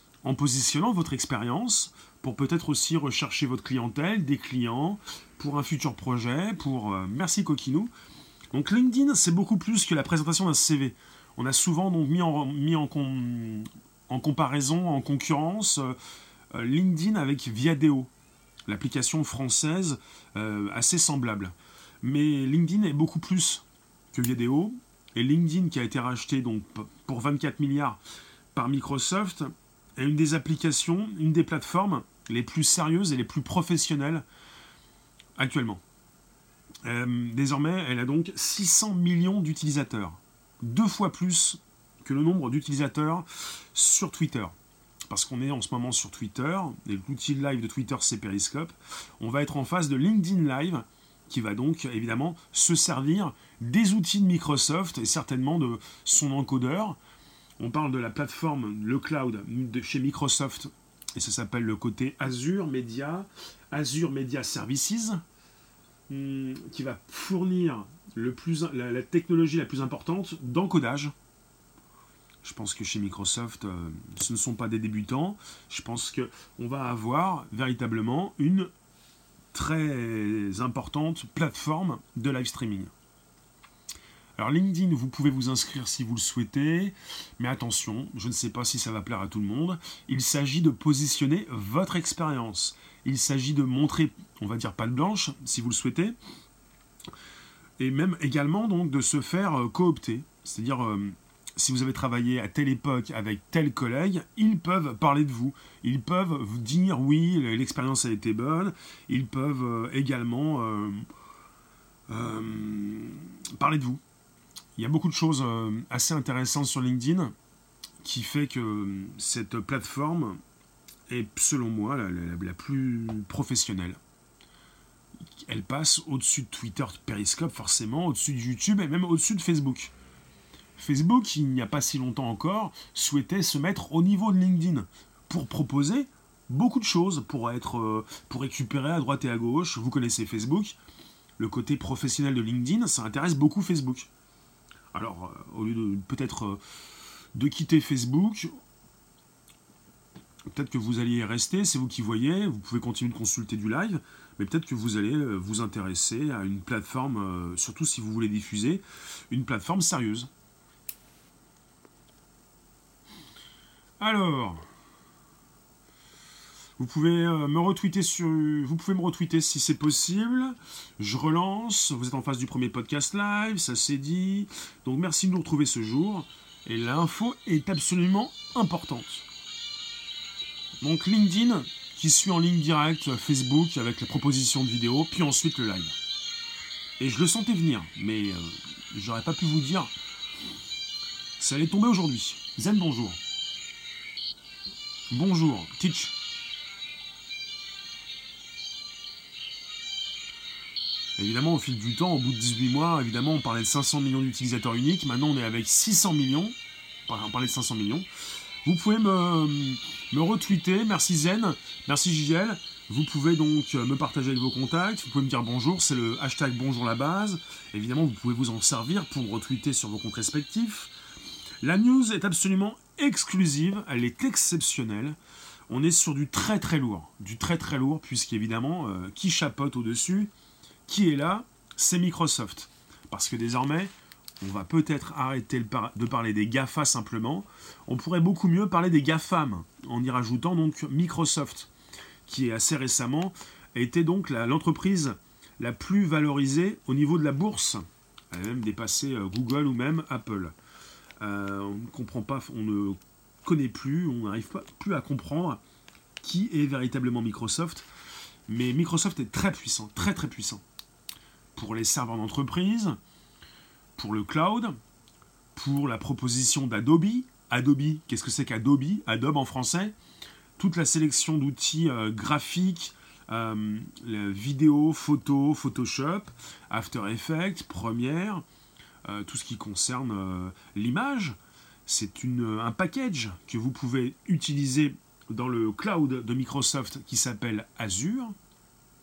en positionnant votre expérience pour peut-être aussi rechercher votre clientèle, des clients, pour un futur projet, pour... Euh, merci Coquinou. Donc LinkedIn, c'est beaucoup plus que la présentation d'un CV on a souvent donc mis en, mis en, en comparaison, en concurrence, euh, LinkedIn avec Viadeo, l'application française euh, assez semblable. Mais LinkedIn est beaucoup plus que Viadeo, et LinkedIn qui a été racheté donc pour 24 milliards par Microsoft est une des applications, une des plateformes les plus sérieuses et les plus professionnelles actuellement. Euh, désormais, elle a donc 600 millions d'utilisateurs deux fois plus que le nombre d'utilisateurs sur Twitter. Parce qu'on est en ce moment sur Twitter, et l'outil live de Twitter c'est Periscope, on va être en face de LinkedIn Live, qui va donc évidemment se servir des outils de Microsoft et certainement de son encodeur. On parle de la plateforme, le cloud chez Microsoft, et ça s'appelle le côté Azure Media, Azure Media Services, hmm, qui va fournir la, technologie la plus importante d'encodage. Je pense que chez Microsoft, euh, ce ne sont pas des débutants. Je pense qu'on va avoir véritablement une très importante plateforme de live streaming. Alors LinkedIn, vous pouvez vous inscrire si vous le souhaitez, mais attention, je ne sais pas si ça va plaire à tout le monde. Il s'agit de positionner votre expérience. Il s'agit de montrer, on va dire pas de blanche, si vous le souhaitez, et même également donc de se faire euh, coopter. C'est-à-dire, euh, si vous avez travaillé à telle époque avec tel collègue, ils peuvent parler de vous. Ils peuvent vous dire oui, l'expérience a été bonne. Ils peuvent euh, également parler de vous. Il y a beaucoup de choses assez intéressantes sur LinkedIn qui fait que cette plateforme est, selon moi, la plus professionnelle elle passe au-dessus de Twitter, Periscope forcément, au-dessus de YouTube et même au-dessus de Facebook. Facebook, il n'y a pas si longtemps encore, souhaitait se mettre au niveau de LinkedIn pour proposer beaucoup de choses, pour, être, euh, pour récupérer à droite et à gauche. Vous connaissez Facebook. Le côté professionnel de LinkedIn, ça intéresse beaucoup Facebook. Alors, euh, au lieu de peut-être euh, de quitter Facebook, peut-être que vous alliez rester, c'est vous qui voyez, vous pouvez continuer de consulter du live, mais peut-être que vous allez vous intéresser à une plateforme, surtout si vous voulez diffuser, une plateforme sérieuse. Alors, Vous pouvez euh, me retweeter sur, vous pouvez me retweeter si c'est possible. Je relance. Vous êtes en face du premier podcast live, ça c'est dit. Donc merci de nous retrouver ce jour. Et l'info est absolument importante. Donc LinkedIn qui suit en ligne directe Facebook avec la proposition de vidéo, puis ensuite le live. Et je le sentais venir, mais euh, j'aurais pas pu vous dire. Ça allait tomber aujourd'hui. Zen, bonjour. Bonjour, Teach. Évidemment, au fil du temps, au bout de 18 mois, évidemment, on parlait de 500 millions d'utilisateurs uniques. Maintenant, on est avec 600 millions. On parlait de 500 millions. Vous pouvez me, retweeter. Merci Zen. Merci JGL. Vous pouvez donc me partager avec vos contacts. Vous pouvez me dire bonjour. C'est le hashtag bonjour la base. Évidemment, vous pouvez vous en servir pour retweeter sur vos comptes respectifs. La news est absolument exclusive. Elle est exceptionnelle. On est sur du très très lourd. Du très très lourd, puisqu'évidemment, euh, qui chapote au-dessus? Qui est là? C'est Microsoft. Parce que désormais, on va peut-être arrêter de parler des GAFA simplement. On pourrait beaucoup mieux parler des GAFAM, en y rajoutant donc Microsoft, qui est assez récemment été donc l'entreprise la, plus valorisée au niveau de la bourse. Elle a même dépassé euh, Google ou même Apple. Euh, on ne comprend pas, on ne connaît plus, on n'arrive pas plus à comprendre qui est véritablement Microsoft. Mais Microsoft est très puissant, très très puissant pour les serveurs d'entreprise, pour le cloud, pour la proposition d'Adobe. Adobe, qu'est-ce que c'est qu'Adobe? Adobe en français. Toute la sélection d'outils euh, graphiques, euh, vidéo, photo, Photoshop, After Effects, Premiere, euh, tout ce qui concerne l'image. C'est un package que vous pouvez utiliser dans le cloud de Microsoft qui s'appelle Azure.